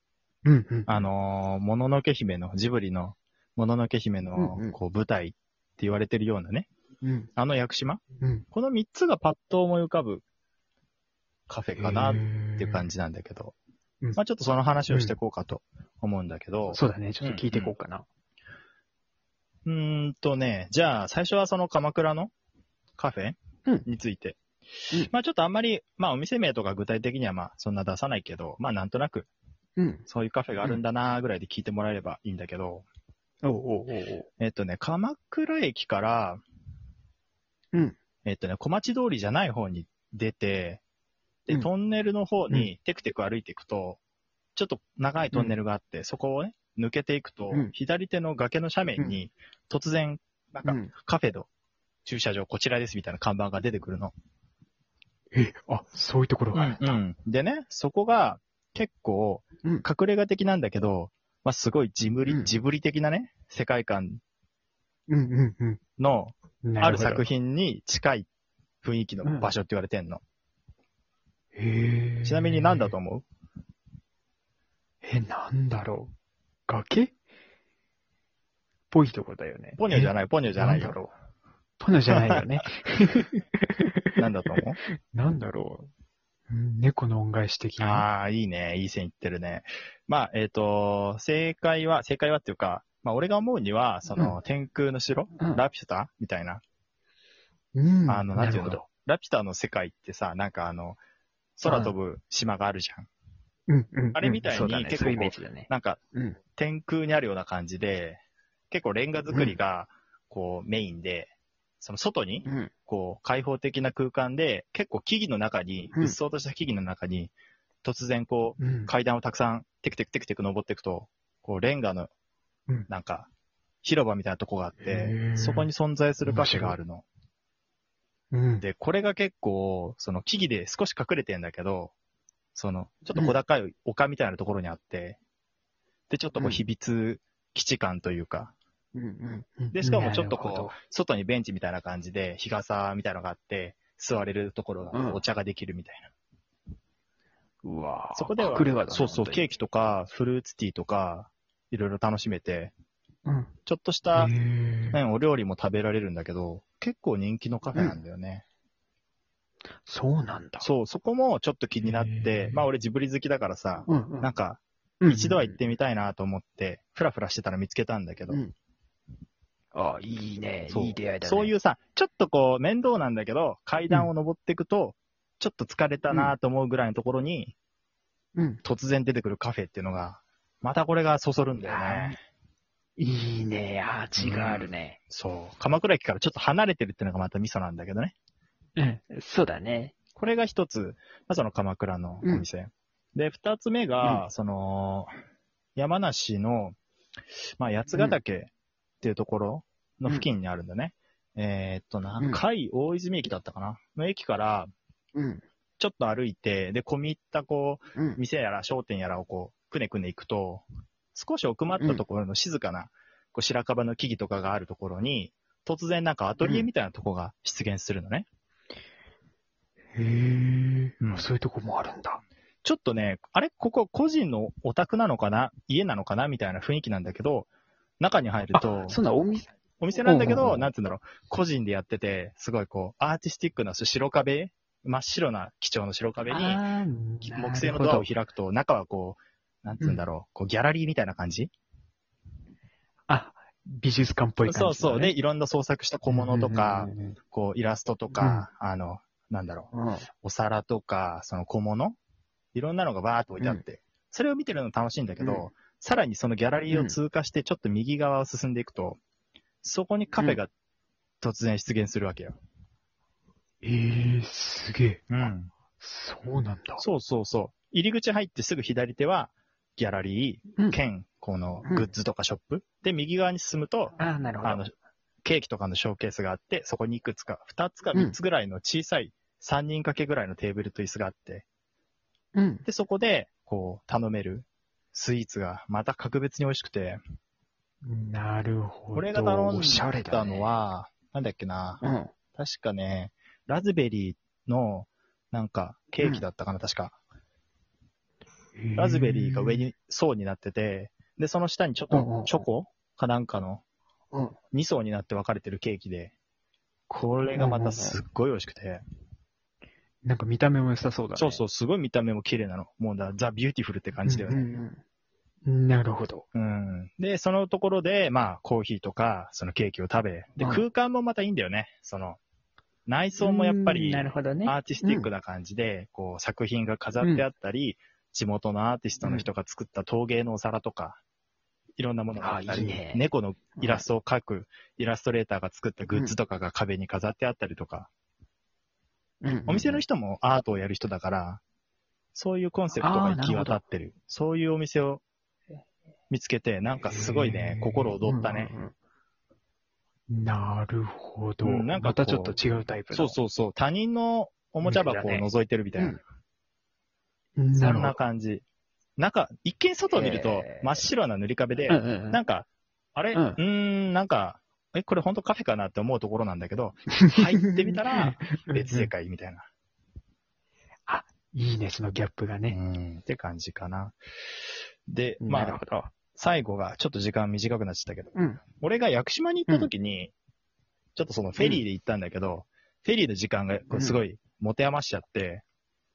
うんうん。あのーもののけ姫の、ジブリの、もののけ姫うんうんの、こう、舞台って言われてるようなね、うんあの屋久島うん。この3つがパッと思い浮かぶカフェかなっっていう感。じなんだけど、うんまあちょっとその話をしていこうかと思うんだけど、そうだね。ちょっと聞いていこうかな。うーんとね、じゃあ最初はその鎌倉のカフェうんについて。うんまあちょっとあんまり、まあお店名とか具体的にはまあそんな出さないけど、まあなんとなくうん。そういうカフェがあるんだなーぐらいで聞いてもらえればいいんだけど、おうおうおうえっとね、鎌倉駅から、うんえっとね、小町通りじゃない方に出て、で、うんトンネルの方うにテクテク歩いていくと、ちょっと長いトンネルがあって、そこをね、抜けていくと、うん左手の崖の斜面に、突然、なんおかう。、ん。カフェの駐車場こちらですみたいな看板が出てくるの。え、あ、そういうところがあるんだ。でね、そこが結構、うん隠れ家的なんだけど、まあ、すごいジブリ、うんジブリ的なね、世界観うんうんうん。のなあるほるど作。品に近い雰囲気の場所って言われてんの。へえ。ちなみに何だと思うえ、なんだろう。崖っぽいとこだよね。ポニョじゃい。ない、ポニョじゃななんいだよ。ろう。ポニョじゃないよね。何だ と思うなんだろう。うん猫の恩返し的な。ああ、いいね。いい線いってるね。まあ、えっ、と、正解は、正解はっていうか、まあ、俺が思うには、その、天空の城、うんラピュタみたいな。うん。あの、なんていうなるほのラピュタの世界ってさ、なんかあの、空飛ぶ島があるじゃん。うん、うん。あれみたいにそうだね結構そういうイメージだね。なんか、うん。天空にあるような感じで、結構レンガ作りが、こう、メインで、その外に、うん。こう、開放的な空間で、結構木々の中に、うんうっそうとした木々の中に、突然こうんう、。階段をたくさん、テクテクテクテク登っていくと、こう、レンガのうん、なんか、広場みたいなとこがあっへて、ーそこに存在するカフェがあるの。うん。で、これが結構、その木々で少し隠れてんだけど、その、ちょっと小高い丘みたいなところにあって、で、ちょっとこううん秘密基地感というか、うんうんうんで、しかもちょっとなるこほう、外にベンチみたいな感じで、日傘みたいなのがあって、座れるところがあっうて、んお茶ができるみたいな。どうわぁそこでは隠れ家だねそうそ本う、当にケーキとか、フルーツティーとか、いろいろ楽しめて、うん。ちょっとした、へねーお料理も食べられるんだけど、結構人気のカフェなんだよね。そうなんだ。そう、そこもちょっと気になっへて、ーまあ俺ジブリ好きだからさ、うんうん。なんか、うん一度は行っ。てみたいなと思って、ふらふらしてたら見つけたんだけどう、ん。ああ、いいね。そういい出会いだね。そういうさ、ちょっとこう、面倒なんだけど、階段を登っていくと、ちょっと疲れたなと思うぐらいのところに、うん。突然出てくるカフェっていうのが、またこれがそそるんだよあねー。いいね。味があるね。そう。鎌倉駅からちょっと離れてるっていうのがまたミソなんだけどね。うん。そうだね。これが一つ、まあ、その鎌倉のお店。で、二つ目が、その、山梨の、まあ、八ヶ岳っていうところの付近にあるんだね。えーっと、なうん、甲斐大泉駅だったかなの駅から、うん。ちょっと歩いて、で、込み入ったこう、うん。店やら商店やらをこう、くねくね行くと、少し奥まったところの静かな、こう、白樺の木々とかがあるところに、突然なんかアトリエみたいなとこが出現するのね。へうんえ。あそういうとこもあるんだ。ちょっとね、あれここ個人のお宅なのかな家なのかなみたいな雰囲気なんだけど、中に入るとあ、、そんなお店。お店なんだけうんうんど、うんなんつうんだろう、個人でやってて、すごいこう、アーティスティックなそう白壁、真っ白な基調の白壁に、あー木製のドアをなるほど開くと、中はこう、なんつうんだろう、こうギャラリーみたいな感じあ、美術館っぽいそ感うじだね。そう。で、いろんな創作した小物とか、うんうんこう、イラストとか、あの、なんだろう、うんうん、お皿とか、その小物いろんなのがバーっと置いてあって、それを見てるの楽しいんだけど、うんさらにそのギャラリーを通過して、ちょっと右側を進んでいくと、そこにカフェが突然出現するわけよ。えー、すげえ。うん。そうなんだ。そうそうそう。入り口入ってすぐ左手は、ギャラリうー、ん兼、このうんグッズとかショップ。で、右側に進むと、あーなるほど。あの、ケーキとかのショーケースがあって、そこにいくつか、2つかうん3つぐらいの小さい、3人掛けぐらいのテーブルと椅子があって、うん。で、そこで、こう、頼めるスイーツが、また格別に美味しくて、なるほど。これが頼んおしゃれだだのね、は、なんだっけな、うん。確かね、ラズベリーの、なんか、ケーキだったかな、確か。ラズベリーが上に層になってて、で、その下にチョうんうんうコん、チョコかなんかのうん。 2層になって分かれてるケーキで、これがまたすっごい美味しくて、なんか見た目も良さそうだね。そうそう、すごい見た目も綺麗なの。もうだ、ザ・ビューティフルってう感じだよね。んうんうんなるほど。うん。で、そのところで、まあ、コーヒーとか、そのケーキを食べ、で、うん空間もまたいいんだよね。その、内装もやっぱうんり、なるほどね。アーティスティックな感じで、こう、作品が飾ってあったり、地元のアーティストの人が作った陶芸のお皿とか、いろんなものがあったあいいり、ね猫のイラストを描く、イラストレーターが作ったグッズとかが壁に飾ってあったりとか、うんうんお店の人もアートをやる人だから、そういうコンセプトが行き渡ってる。そういうお店を見つけて、なんかすごいね、へー心躍ったね。。うんうんうんなるほど。うんなんかこうまたちょっと違うタイプのそうそうそう。他人のおもちゃ箱を覗いてるみたいな。うんうん。なそるんほなど。感じ。中、一見外を見るとへー真っ白な塗り壁で、うんうんうんなんか、あれ、ううんーん、なんか、え、これ本当カフェかなって思うところなんだけど、入ってみたら、別世界みた いな。いいね、そのギャップがね。うん、って感じかな。で、なるまあほ、ど。最後が、ちょっと時間短くなっちゃったけど、うん。俺が屋久島に行った時に、ちょっとそのフェリーで行ったんだけど、フェリーの時間がこうすごい持て余しちゃって、